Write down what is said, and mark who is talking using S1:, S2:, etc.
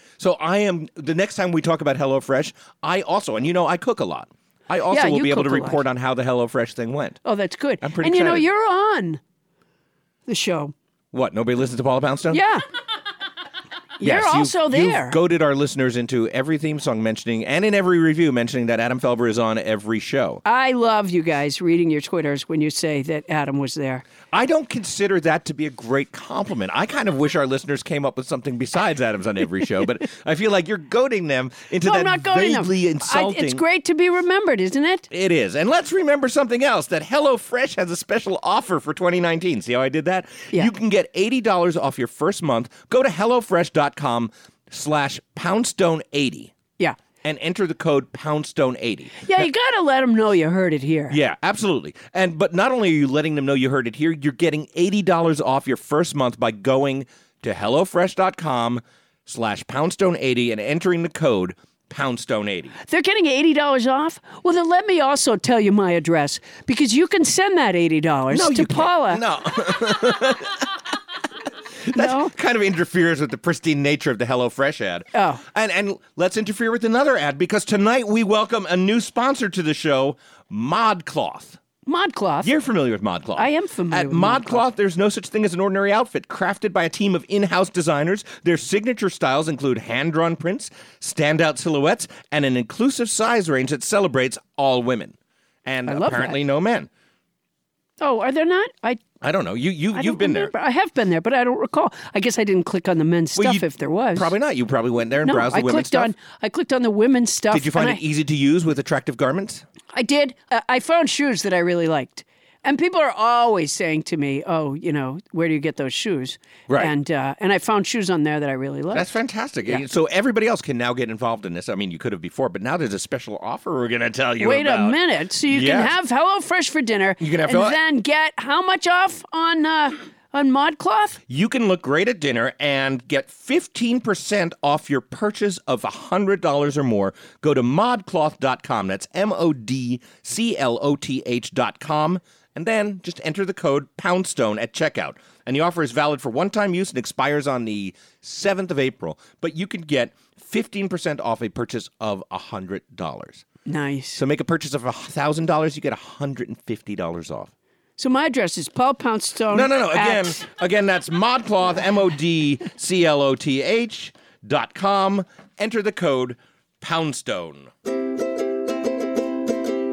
S1: So I am. The next time we talk about HelloFresh, I also, and you know, I cook a lot. I also
S2: Yeah,
S1: will
S2: you
S1: be able to
S2: cook a lot.
S1: report on how the HelloFresh thing went.
S2: Oh, that's good.
S1: I'm pretty
S2: And you know,
S1: excited.
S2: you're on the show.
S1: What? Nobody listens to Paula Poundstone?
S2: Yeah.
S1: Yes,
S2: you're
S1: you've-
S2: also there.
S1: You've goaded our listeners into every theme song mentioning and in every review mentioning that Adam Felber is on every show.
S2: I love you guys reading your Twitters when you say that Adam was there.
S1: I don't consider that to be a great compliment. I kind of wish our listeners came up with something besides Adam's on every show, but I feel like you're goading them into
S2: No,
S1: that
S2: Oh, I'm not going to.
S1: vaguely
S2: I-
S1: insulting.
S2: it's great to be remembered, isn't it?
S1: It is. And let's remember something else that HelloFresh has a special offer for 2019. See how I did that?
S2: Yeah.
S1: You can get $80 off your first month. Go to HelloFresh.com slash poundstone80
S2: Yeah.
S1: and enter the code poundstone80.
S2: Yeah, you got to let them know you heard it here.
S1: Yeah, absolutely. And but not only are you letting them know you heard it here, you're getting eighty dollars off your first month by going to hellofresh.com slash poundstone eighty and entering the code poundstone eighty.
S2: They're getting $80 off? Well, then let me also tell you my address because you can send that $80 to Paula.
S1: No. That
S2: No?
S1: kind of interferes with the pristine nature of the HelloFresh ad.
S2: Oh.
S1: And and let's interfere with another ad because tonight we welcome a new sponsor to the show, ModCloth.
S2: Modcloth.
S1: You're familiar with ModCloth.
S2: I am familiar
S1: At
S2: with
S1: ModCloth,
S2: ModCloth.
S1: there's no such thing as an ordinary outfit. Crafted by a team of in-house designers, their signature styles include hand-drawn prints, standout silhouettes, and an inclusive size range that celebrates all women and
S2: love
S1: apparently
S2: that.
S1: no men.
S2: oh, are there not? I,
S1: I don't know. You you
S2: I
S1: you've
S2: don't
S1: been
S2: remember.
S1: there.
S2: I have been there, but I don't recall. I guess I didn't click on the men's
S1: Well,
S2: stuff
S1: you-
S2: if there was.
S1: Probably not. You probably went there and
S2: No,
S1: browsed the
S2: I
S1: women's
S2: clicked
S1: stuff.
S2: on I clicked on the women's stuff.
S1: Did you find
S2: and
S1: it
S2: I,
S1: easy to use with attractive garments?
S2: I did. Uh, I found shoes that I really liked, and people are always saying to me, "Oh, you know, where do you get those shoes?"
S1: Right.
S2: And uh, and I found shoes on there that I really liked.
S1: That's fantastic. So everybody else can now get involved in this. I mean, you could have before, but now there's a special offer we're going to tell you
S2: Wait
S1: about.
S2: a minute. So you can
S1: Yeah.
S2: have HelloFresh for dinner.
S1: You can have
S2: and
S1: Hello-
S2: then get how much off on uh, on ModCloth?
S1: You can look great at dinner and get 15% off your purchase of $100 or more. Go to modcloth.com. That's M O D C L O T H.com. And then just enter the code Poundstone at checkout. And the offer is valid for one time use and expires on the 7th of April. But you can get 15% off a purchase of $100.
S2: Nice.
S1: So make a purchase of $1,000, you get $150 off.
S2: so my address is Paul Poundstone.
S1: No, no, no. Again,
S2: at-
S1: again, that's modcloth, M O D C L O T H dot com. Enter the code Poundstone.